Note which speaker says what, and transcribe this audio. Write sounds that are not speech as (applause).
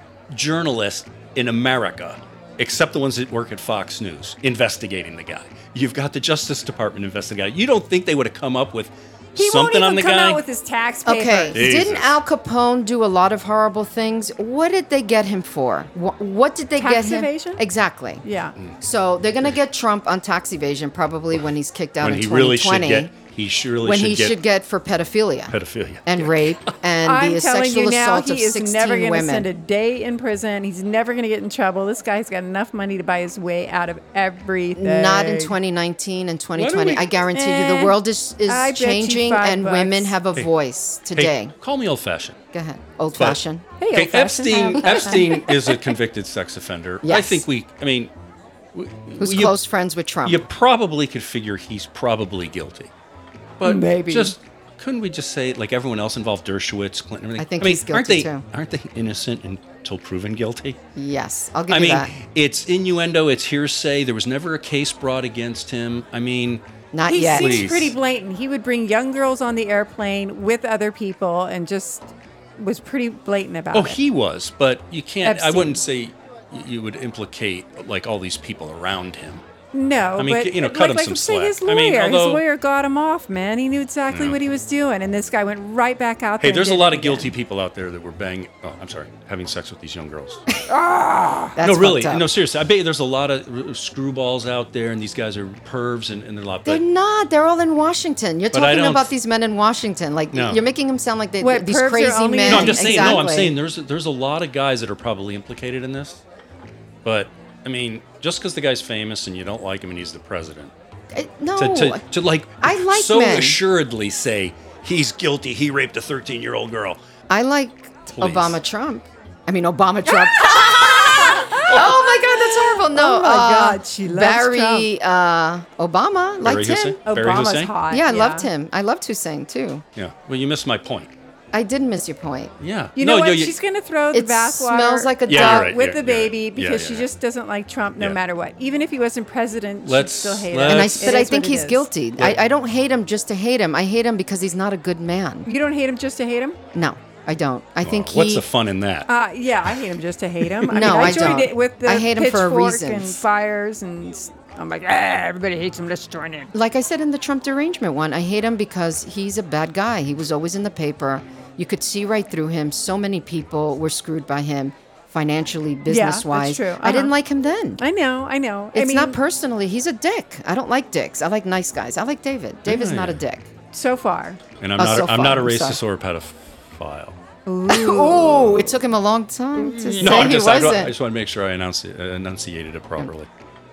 Speaker 1: journalist in America, except the ones that work at Fox News, investigating the guy. You've got the Justice Department investigating. You don't think they would have come up with
Speaker 2: He
Speaker 1: something
Speaker 2: won't even
Speaker 1: on the
Speaker 2: come
Speaker 1: guy?
Speaker 2: out with his tax papers.
Speaker 3: okay.
Speaker 1: Jesus.
Speaker 3: Didn't Al Capone do a lot of horrible things? What did they get him for? What, what did they
Speaker 2: Tax
Speaker 3: get him?
Speaker 2: evasion?
Speaker 3: Exactly.
Speaker 2: Yeah.
Speaker 3: So they're gonna get Trump on tax evasion probably when he's kicked out
Speaker 1: when
Speaker 3: in
Speaker 1: he really
Speaker 3: 2020.
Speaker 1: should get, he surely
Speaker 3: when
Speaker 1: should,
Speaker 3: he
Speaker 1: get,
Speaker 3: should get for pedophilia.
Speaker 1: pedophilia.
Speaker 3: and
Speaker 1: (laughs)
Speaker 3: rape and
Speaker 2: I'm
Speaker 3: the
Speaker 2: telling
Speaker 3: sexual
Speaker 2: you now,
Speaker 3: assault of
Speaker 2: he is
Speaker 3: 16
Speaker 2: never going to
Speaker 3: women.
Speaker 2: spend a day in prison. He's never going to get in trouble. This guy's got enough money to buy his way out of everything.
Speaker 3: Not in 2019 and 2020.
Speaker 1: we-
Speaker 3: I guarantee you,
Speaker 2: Eh,
Speaker 3: the world is, is
Speaker 2: I bet you
Speaker 3: changing,
Speaker 2: five
Speaker 3: and women
Speaker 2: bucks.
Speaker 3: have a voice
Speaker 1: Hey,
Speaker 3: today.
Speaker 1: call me old fashioned.
Speaker 3: Go ahead, old
Speaker 1: But-
Speaker 3: fashioned.
Speaker 2: Hey,
Speaker 1: Okay,
Speaker 2: old-fashioned. (laughs)
Speaker 1: Epstein. Epstein is a convicted sex offender. I
Speaker 3: Yes.
Speaker 1: think we. I mean, w-
Speaker 3: Who's
Speaker 1: you-
Speaker 3: close friends with Trump?
Speaker 1: You probably could figure he's probably guilty, but
Speaker 2: Maybe.
Speaker 1: just couldn't we just say like everyone else involved, Dershowitz, Clinton, everything?
Speaker 3: I think
Speaker 1: mean,
Speaker 3: he's
Speaker 1: aren't
Speaker 3: guilty,
Speaker 1: they,
Speaker 3: too.
Speaker 1: Aren't they innocent until proven guilty?
Speaker 3: Yes, I'll give
Speaker 1: I
Speaker 3: you
Speaker 1: mean,
Speaker 3: that.
Speaker 1: it's innuendo, it's hearsay. There was never a case brought against him. I mean,
Speaker 3: Not
Speaker 2: He
Speaker 3: yet.
Speaker 2: seems
Speaker 1: Please.
Speaker 2: pretty blatant. He would bring young girls on the airplane with other people and just was pretty blatant about
Speaker 1: oh,
Speaker 2: it.
Speaker 1: he was, but you can't. I
Speaker 2: Epstein.
Speaker 1: wouldn't say y- you would implicate like all these people around him.
Speaker 2: No,
Speaker 1: I mean,
Speaker 2: but
Speaker 1: you know,
Speaker 2: like,
Speaker 1: cut him
Speaker 2: like
Speaker 1: some
Speaker 2: I'm saying, his
Speaker 1: slack.
Speaker 2: lawyer,
Speaker 1: I mean,
Speaker 2: his
Speaker 1: although-
Speaker 2: lawyer got him off, man. He knew exactly what he was doing, and this guy went right back out there.
Speaker 1: Hey,
Speaker 2: and
Speaker 1: there's a
Speaker 2: did
Speaker 1: lot
Speaker 2: it
Speaker 1: of guilty
Speaker 2: again.
Speaker 1: people out there that were bang. Oh, I'm sorry, having sex with these young girls.
Speaker 3: That's
Speaker 1: no, really,
Speaker 3: fucked up.
Speaker 1: no, seriously. I bet you there's a lot of r- screwballs out there, and these guys are pervs, and, and they're a lot.
Speaker 3: They're
Speaker 1: But
Speaker 3: not. They're all in Washington. You're
Speaker 1: But I
Speaker 3: talking
Speaker 1: don't-
Speaker 3: about these men in Washington. Like
Speaker 1: No.
Speaker 3: you're making them sound like they,
Speaker 2: What,
Speaker 3: these
Speaker 2: pervs are
Speaker 3: crazy
Speaker 2: only
Speaker 3: men.
Speaker 2: in-
Speaker 1: no, I'm just saying. No, I'm
Speaker 3: Exactly.
Speaker 1: saying there's there's a lot of guys that are probably implicated in this. But I mean, just because the guy's famous and you don't like him and he's the president,
Speaker 3: Eh, No.
Speaker 1: to, to, to like,
Speaker 3: I like
Speaker 1: so
Speaker 3: men.
Speaker 1: assuredly say he's guilty. He raped a 13 year old girl.
Speaker 3: I like
Speaker 1: Please.
Speaker 3: Obama Trump. I mean Obama
Speaker 2: (laughs)
Speaker 3: Trump. oh my God, that's horrible. No, uh,
Speaker 2: Oh my God, she loves
Speaker 3: Barry Uh, Obama liked
Speaker 1: Barry
Speaker 3: him.
Speaker 1: Hussein? Barry
Speaker 2: Obama's
Speaker 1: Hussein?
Speaker 2: hot.
Speaker 3: Yeah, I loved him. I loved Hussein too.
Speaker 1: Yeah. Well, you missed my point.
Speaker 3: I did miss your point.
Speaker 1: Yeah.
Speaker 2: You know
Speaker 1: no,
Speaker 2: what?
Speaker 1: you-
Speaker 2: She's gonna throw the
Speaker 3: It
Speaker 2: bathwater.
Speaker 3: smells like a
Speaker 1: Yeah,
Speaker 3: dog
Speaker 1: you're right.
Speaker 2: with the
Speaker 1: yeah, yeah,
Speaker 2: baby
Speaker 1: yeah,
Speaker 2: because
Speaker 1: yeah,
Speaker 2: she
Speaker 1: yeah.
Speaker 2: just doesn't like Trump no
Speaker 1: Yeah.
Speaker 2: matter what. Even if he wasn't president,
Speaker 1: Let's-
Speaker 2: she'd still hate
Speaker 3: And
Speaker 2: him.
Speaker 3: I,
Speaker 1: That's-
Speaker 2: It
Speaker 3: but I
Speaker 2: is
Speaker 3: think
Speaker 2: what it
Speaker 3: he's
Speaker 2: is.
Speaker 3: guilty. I, I don't hate him just to hate him. I hate him because he's not a good man.
Speaker 2: You don't hate him just to hate him?
Speaker 3: No, I don't. I think he.
Speaker 1: what's the fun in that?
Speaker 2: Uh, yeah, I hate him just to hate
Speaker 3: (laughs)
Speaker 2: him. I
Speaker 3: No,
Speaker 2: mean, I,
Speaker 3: I
Speaker 2: joined
Speaker 3: don't.
Speaker 2: it with the
Speaker 3: I hate him for a
Speaker 2: pitchfork
Speaker 3: reason.
Speaker 2: and fires and s- I'm like, ah, everybody hates him. Let's join in.
Speaker 3: like I said in the Trump derangement one, I hate him because he's a bad guy. He was always in the paper. You could see right through him. So many people were screwed by him financially, business wise.
Speaker 2: true.
Speaker 3: I didn't
Speaker 2: Uh-huh.
Speaker 3: like him then.
Speaker 2: I know, I know.
Speaker 3: It's
Speaker 2: I mean,
Speaker 3: not personally. He's a dick. I don't like dicks. I like nice guys. I like David. David's not a dick.
Speaker 2: so far.
Speaker 1: and I'm
Speaker 3: uh,
Speaker 1: not
Speaker 3: so
Speaker 1: a, Oh, I'm not a
Speaker 3: far, I'm
Speaker 1: racist
Speaker 3: sorry.
Speaker 1: or a pedophile.
Speaker 3: Oh, it took him a long time to say
Speaker 1: Mm-hmm. No, I'm
Speaker 3: he
Speaker 1: just, I,
Speaker 3: wasn't.
Speaker 1: I just want to make sure I enunciate, uh, enunciated it properly.